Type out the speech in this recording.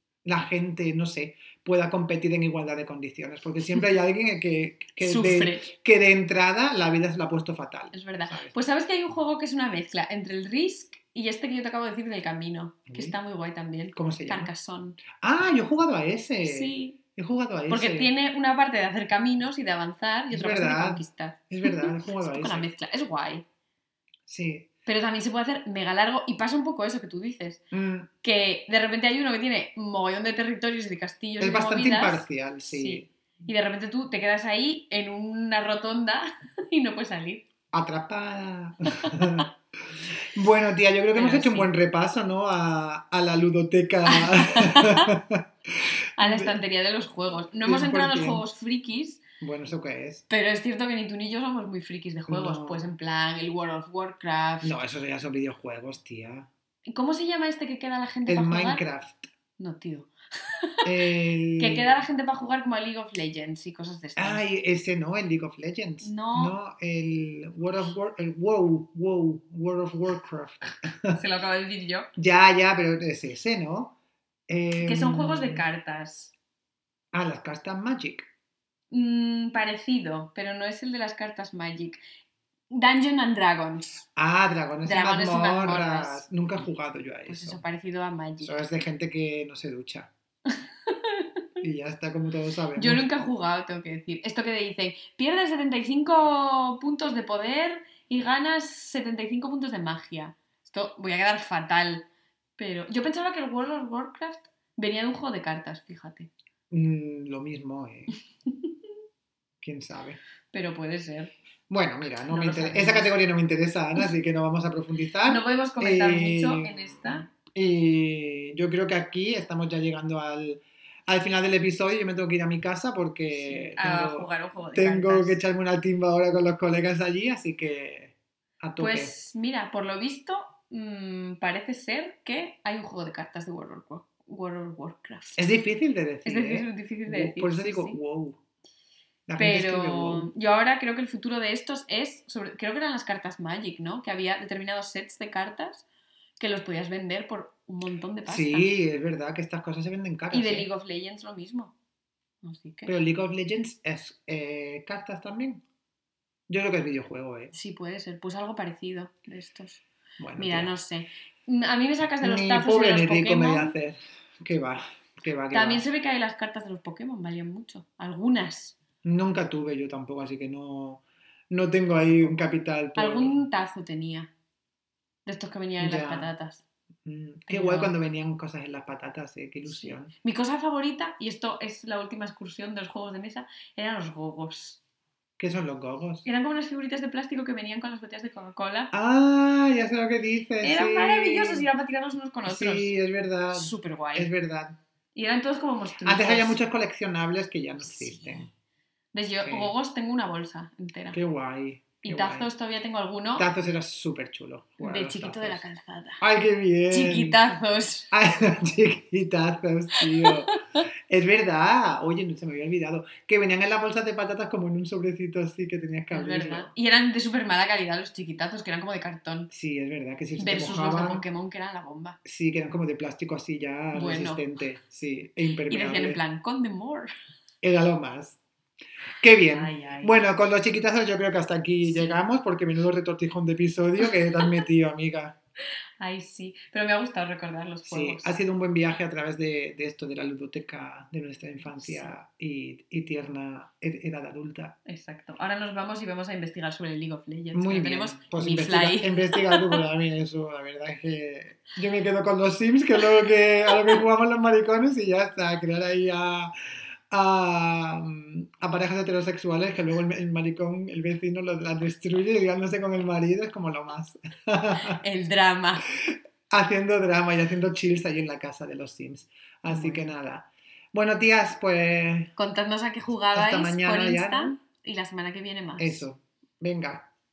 la gente, no sé, pueda competir en igualdad de condiciones, porque siempre hay alguien que, que, Sufre. de, que de entrada la vida se la ha puesto fatal. Es verdad. ¿sabes? Pues sabes que hay un juego que es una mezcla entre el Risk y este que yo te acabo de decir del camino. Que Sí. está muy guay también. ¿Cómo se llama? Carcassonne. Ah, yo he jugado a ese. Sí. He jugado a ese. Porque tiene una parte de hacer caminos y de avanzar y Es otra parte de verdad. conquistar. Es verdad, he Es jugado un a poco una ese. mezcla. Es guay. Sí. Pero también se puede hacer mega largo y pasa un poco eso que tú dices. Mm, Que de repente hay uno que tiene un mogollón de territorios y de castillos y es de bastante movidas. imparcial, sí. Sí. Y de repente tú te quedas ahí en una rotonda y no puedes salir. Atrapada. bueno, tía, yo creo que hemos Pero hecho un sí. buen repaso, ¿no? A, a la ludoteca. A la estantería de los juegos. No Cien hemos entrado en por los cien. juegos frikis, bueno, ¿eso qué es? pero es cierto que ni tú ni yo somos muy frikis de juegos. No. Pues en plan, el World of Warcraft. No, eso ya son videojuegos, tía. ¿Cómo se llama este que queda la gente El para jugar? Minecraft. No, tío. el- Que queda la gente para jugar como a League of Legends y cosas de estas. Ay, ese no, el League of Legends. No. el World of War... El WoW, WoW, World of Warcraft. Se lo acabo de decir yo. Ya, ya, pero es ese, ¿no? Que Mm. son juegos de cartas. cartas. Ah, las cartas Magic. Mm, parecido, pero no es el de las cartas Magic. Dungeon and Dragons. Ah, dragones, Dragones y y mazmorras. mazmorras. Nunca he jugado yo a Pues eso. eso, parecido a Magic. Eso es de gente que no se ducha. y ya está, como todos sabemos. Yo nunca he jugado, tengo que decir. Esto que dicen, pierdes 75 puntos de poder y ganas 75 puntos de magia. Esto voy a quedar fatal. Pero yo pensaba que el World of Warcraft venía de un juego de cartas, fíjate. Mm, lo mismo, eh. ¿Quién sabe? Pero puede ser. Bueno, mira, no No me lo inter- sabemos. esa categoría no me interesa, Ana, así que no vamos a profundizar. No podemos comentar Ah, Eh, mucho en esta. Y yo creo que aquí estamos ya llegando al, al final del episodio. Yo me tengo que ir a mi casa porque a eh, tengo, jugar un juego de tengo cartas. que echarme una timba ahora con los colegas allí, así que a tope. Pues mira, por lo visto, mm, parece ser que hay un juego de cartas de World of War- World of Warcraft. Es difícil de decir. Es ¿eh? difícil, difícil de Wo- decir. Por eso sí, digo, sí. wow. La gente escribe wow. Pero yo ahora creo que el futuro de estos es, sobre- creo que eran las cartas Magic, ¿no? Que había determinados sets de cartas que los podías vender por un montón de pasta. Sí, es verdad que estas cosas se venden caras. y de ¿eh? League of Legends lo mismo. Así que Pero League of Legends es eh, cartas también. Yo creo que es videojuego, ¿eh? sí puede ser, pues algo parecido de estos. Bueno, Mira, tío. no sé. Mm, A mí me sacas de los Ni tazos y pobre de los ni rico me voy a Pokémon. hacer. Que va, que va, que También va. se ve que hay las cartas de los Pokémon valían mucho. Algunas. Nunca tuve yo tampoco, así que no, no tengo ahí un capital. por- Algún tazo tenía. De estos que venían en las Ya. patatas. Mm, Qué Pero- guay cuando venían cosas en las patatas, ¿eh? Qué ilusión. Mi cosa favorita, y esto es la última excursión de los juegos de mesa, eran los gogos. ¿Qué son los gogos? Eran como unas figuritas de plástico que venían con las botellas de Coca-Cola. Ah, ya sé lo que dices. eran sí. maravillosos y eran para tirarlos unos con otros. Sí, es verdad. Súper Es guay. verdad. Y eran todos como monstruos. Antes había muchos coleccionables que ya no Sí. existen. ¿Ves? Yo Sí. gogos tengo una bolsa entera. Qué guay. y qué tazos guay. todavía tengo alguno Tazos era súper chulo. jugar a de los chiquito de la tazos. calzada. ¡Ay, qué bien! Chiquitazos. Ay, los chiquitazos, tío. es verdad. Oye, no se me había olvidado. Que venían en las bolsas de patatas como en un sobrecito así que tenías que Es verdad. abrirlo. Y eran de súper mala calidad los chiquitazos, que eran como de cartón. Sí, es verdad que si se te Versus los de mojaban, Pokémon, que eran la bomba. sí, que eran como de plástico así ya Bueno. resistente, sí, e Y impermeable. decían en plan, Condemore. Era lo más. Qué bien. Ay, ay. Bueno, con los chiquitazos yo creo que hasta aquí Sí. llegamos porque menudo retortijón de episodio que te has metido, amiga. Ay, sí. Pero me ha gustado recordar los Sí, juegos. ha sido un buen viaje a través de, de esto de la ludoteca de nuestra infancia y, y tierna ed- edad adulta. Exacto. Ahora nos vamos y vamos a investigar sobre el League of Legends. Muy que bien. no tenemos pues ni investiga, fly. investiga tú, porque a mí eso, la verdad es que yo me quedo con los Sims, que es lo que, a lo que jugamos los maricones y ya está, crear ahí a, a, a parejas heterosexuales que luego el, el maricón, el vecino, lo- las destruye ligándose con el marido, es como lo más. El drama. haciendo drama y haciendo chills ahí en la casa de los Sims. Así Bueno. que nada. Bueno, tías, pues Contadnos a qué jugabais Hasta mañana por ya, Insta. ¿no? Y la semana que viene más. eso. Venga,